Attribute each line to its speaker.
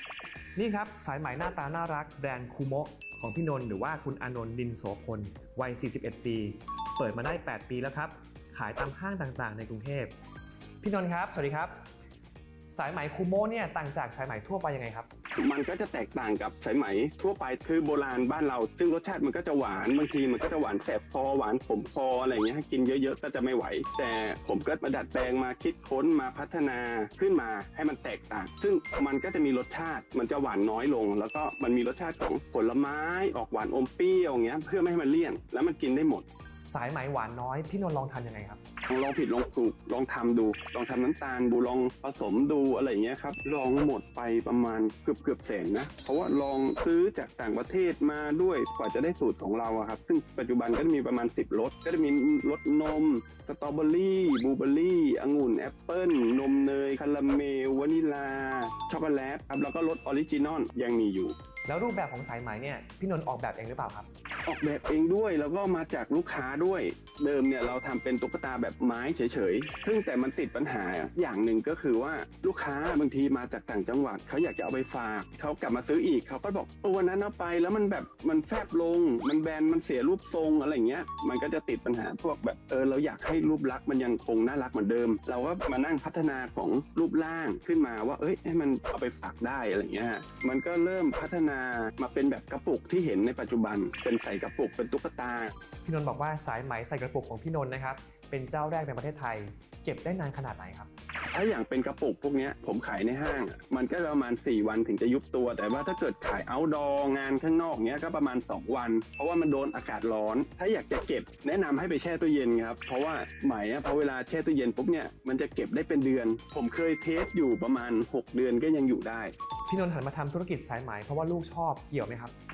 Speaker 1: นี่ครับสายไหมหน้าตาน่ารักแบรนด์คูโมะของพี่นนท์หรือว่าคุณอนนท์นินโสพลวัย 41 ปี เปิดมาได้ 8 ปีแล้วครับ ขายตามห้างต่างๆ ในกรุงเทพพี่นนท์ครับ สวัสดีครับ สายไหมคูโมะเนี่ยต่างจากสายไหมทั่วไปยังไงครับ
Speaker 2: มันก็จะแตกต่างกับสายไหมทั่วไปคือโบราณบ้านเรา ซึ่งรสชาติมันก็จะหวานบางทีมันก็จะหวานแสบคอหวานขมคออะไรอย่างเงี้ยให้กินเยอะๆก็จะไม่ไหว แต่ผมก็มาดัดแปลงมาคิดค้นมาพัฒนาขึ้นมาให้มันแตกต่าง ซึ่งมันก็จะมีรสชาติมันจะหวานน้อยลง แล้วก็มันมีรสชาติของผลไม้ออกหวานอมเปรี้ยวอย่างเงี้ยเพื่อไม่ให้มันเลี่ยนแล้วมันกินได้หมด
Speaker 1: สายไหมหวานน้อยพี่นนท์ลองทำยังไงครับ
Speaker 2: ลองผิดลองถูกลองทำดู ลองทำน้ำตาลดูลองผสมดูอะไรอย่างเงี้ยครับลองหมดไปประมาณเกือบเกือบแสนนะ เพราะว่าลองซื้อจากต่างประเทศมาด้วยกว่าจะได้สูตรของเราครับ ซึ่งปัจจุบันก็จะมีประมาณ 10รสก็จะมีรสนมสตรอเบอรี่บลูเบอรี่องุ่นแอปเปิ้ลนมเนยคาราเมลวานิลาช็อกโกแลตครับแล้วก็รสออริจินอลยังมีอยู่
Speaker 1: แล้วรูปแบบของสายไหมเนี่ยพี่นนท์ออกแบบเองหรือเปล่าครับ
Speaker 2: ออกแบบเองด้วยแล้วก็มาจากลูกค้าด้วย เดิมเนี่ยเราทำเป็นตุ๊กตาแบบไม้เฉยๆ ซึ่งแต่มันติดปัญหาอย่างหนึ่งก็คือว่าลูกค้าบางทีมาจากต่างจังหวัดเขาอยากจะเอาไปฝากเขากลับมาซื้ออีกเขาก็บอกตัวนั้นเอาไปแล้วมันแบบมันแฟบลง มันแบนมันเสียรูปทรงอะไรอย่างเงี้ย มันก็จะติดปัญหาพวกแบบเออเราอยากให้รูปลักษณ์มันยังคงน่ารักเหมือนเดิม เราก็มานั่งพัฒนาของรูปร่างขึ้นมาว่า เอ้ยให้มันเอาไปฝากได้อะไรอย่างเงี้ยฮะมันก็เริ่มพัฒนานามาเป็นแบบกระปุกที่เห็นในปัจจุบัน เป็นใส่กระปุกเป็นตุ๊กตา
Speaker 1: พี่นนท์บอกว่าสายไหมใส่กระปุกของพี่นนท์นะครับ เป็นเจ้าแรกในประเทศไทย เก็บได้นานขนาดไหนครับ
Speaker 2: ถ้าอย่างเป็นกระปุกพวกเนี้ยผมขายในห้างอะมันก็ประมาณ 4 วันถึงจะยุบตัว แต่ว่าถ้าเกิดขายเอาดองานข้างนอกเนี้ยก็ประมาณ 2 วัน เพราะว่ามันโดนอากาศร้อน ถ้าอยากจะเก็บแนะนำให้ไปแช่ตู้เย็นครับ เพราะว่าไหมอะพอเวลาแช่ตู้เย็นปุ๊บเนี่ยมันจะเก็บได้เป็นเดือน ผมเคยเทสอยู่ประมาณ 6 เดือนก็ยังอยู่ได้
Speaker 1: พี่นนท์หันมาทำธุรกิจสายไหมเพราะว่าลูกชอบเกี่ยวไหมครับ